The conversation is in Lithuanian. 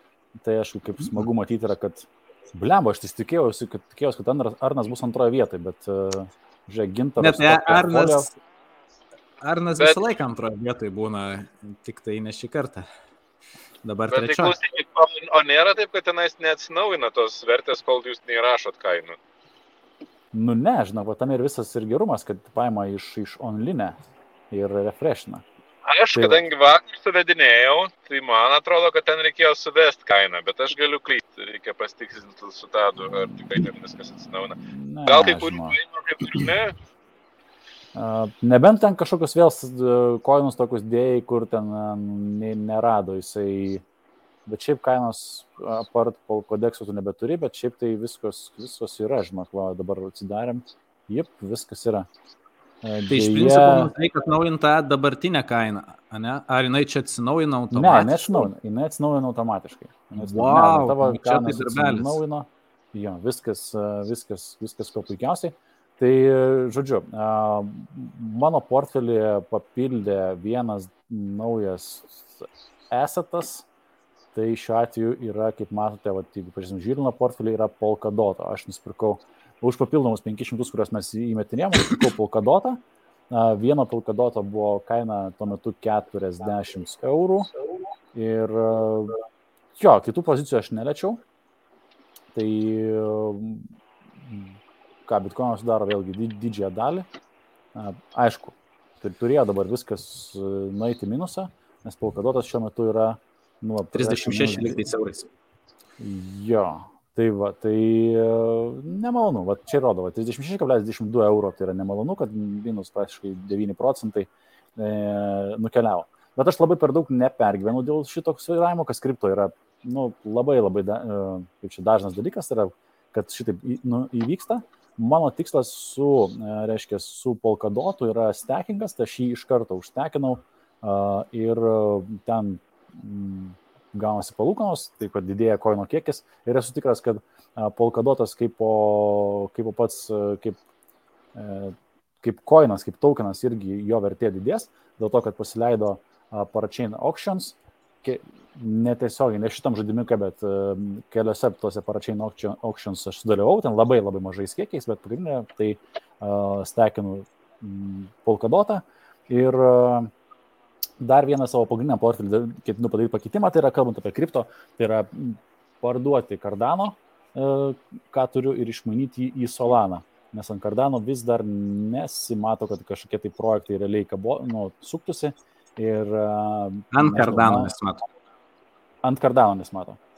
Tai aišku, kaip smagu matyti yra, kad, blemba, aš tikėjausi, kad, tikėjausi, kad Arnas bus antroje vietoje, bet Žiūrėk, gintaras. Net ne, tokia folija- Arnas, Arnas Bet- visą laiką antroje vietoje būna, tik tai ne šį kartą. Dabar tai trečia. o, o nėra taip, kad tenais neatsinaujina tos vertės, kol jūs neįrašot kainų. Nu ne, žinau, va tam ir visas ir gerumas, kad paima iš, iš online ir refreshina. Aš, Tai kadangi vakar suvedinėjau, tai man atrodo, kad ten reikėjo suvesti kainą, bet aš galiu klysti, reikia pasitikslinti su tadu, ar tikrai ten viskas atsinaujina. Ne, Gal kai kur žinau. paima, kaip ir ne. Nebent ten kažkokius vėl koinus tokius dėjai, kur ten nerado jisai. Bet šiaip kainos apart po kodekso tu nebeturi, bet šiaip tai viskas, viskas yra, žinok, va, dabar atsidarėm. Jep, viskas yra. Tai iš deja- principo mums reikia atnaujinti tą dabartinę kainą, ane? Ar jinai čia atsinaujina Ne, automatiškai? neatsinaujina, jinai atsinaujina automatiškai. Atsinaujina- Vau, ne, tavo čia tai atsinaujino. Jo, viskas, viskas, viskas kuo puikiausiai. Tai, žodžiu, mano portfelį papildė vienas naujas esatas. Tai šiuo atveju yra, kaip matote, va, jeigu pažiūrėsim, žyrino portfelį yra Polkadota. Aš nusipirkau už papildomus 500, kuriuos mes įmetinėjom, nusipirkau Polkadotą. Vieno Polkadoto buvo kaina tuo metu 40 eurų. Ir jo, kitų pozicijų aš neliečiau. Tai ką, bitkoinas sudaro vėlgi di- didžiąją dalį. Aišku, turėjo dabar viskas e, nueiti minusą, nes Polkadotas šiuo metu yra nu, 36 liktais eurais. Jo, tai va, tai e, nemalonu, va, čia rodo, va, 36,22 euro, tai yra nemalonu, kad minus praktiškai 9 procentai e, nukeliavo. Bet aš labai per daug nepergyvenu dėl šito sviravimo, kas kripto yra nu, labai labai da, e, kaip čia dažnas dalykas, yra, kad šitaip į- nu, įvyksta. Mano tikslas su, e, reiškia, su Polkadotu yra stackingas, tai aš jį iš karto užstekinau a, ir ten gaunasi palūkanos, taip kad didėja koino kiekis. Ir esu tikras, kad Polkadotas kaip, po, kaip po pats, kaip, kaip koinas, kaip tokenas irgi jo vertė didės, dėl to, kad pasileido Parachain Auctions, netiesiogiai, ne šitam žaidimiuke, bet keliose tuose Parachain Auction- Auctions aš sudalyvau, ten labai labai mažais kiekiais, bet pagrindinė tai stekinu mm, Polkadotą. Ir uh, dar vieną savo pagrindinę portfelį ketinu padaryti pakeitimą, tai yra kalbant apie kripto, tai yra parduoti Cardano, e, ką turiu ir išmanyti į Solaną. Nes ant Cardano vis dar nesimato, kad kažkokie tai projektai realiai kabo, nu, suktųsi. Ir, e, Ant man- nesimato. Ant Cardano nesimato.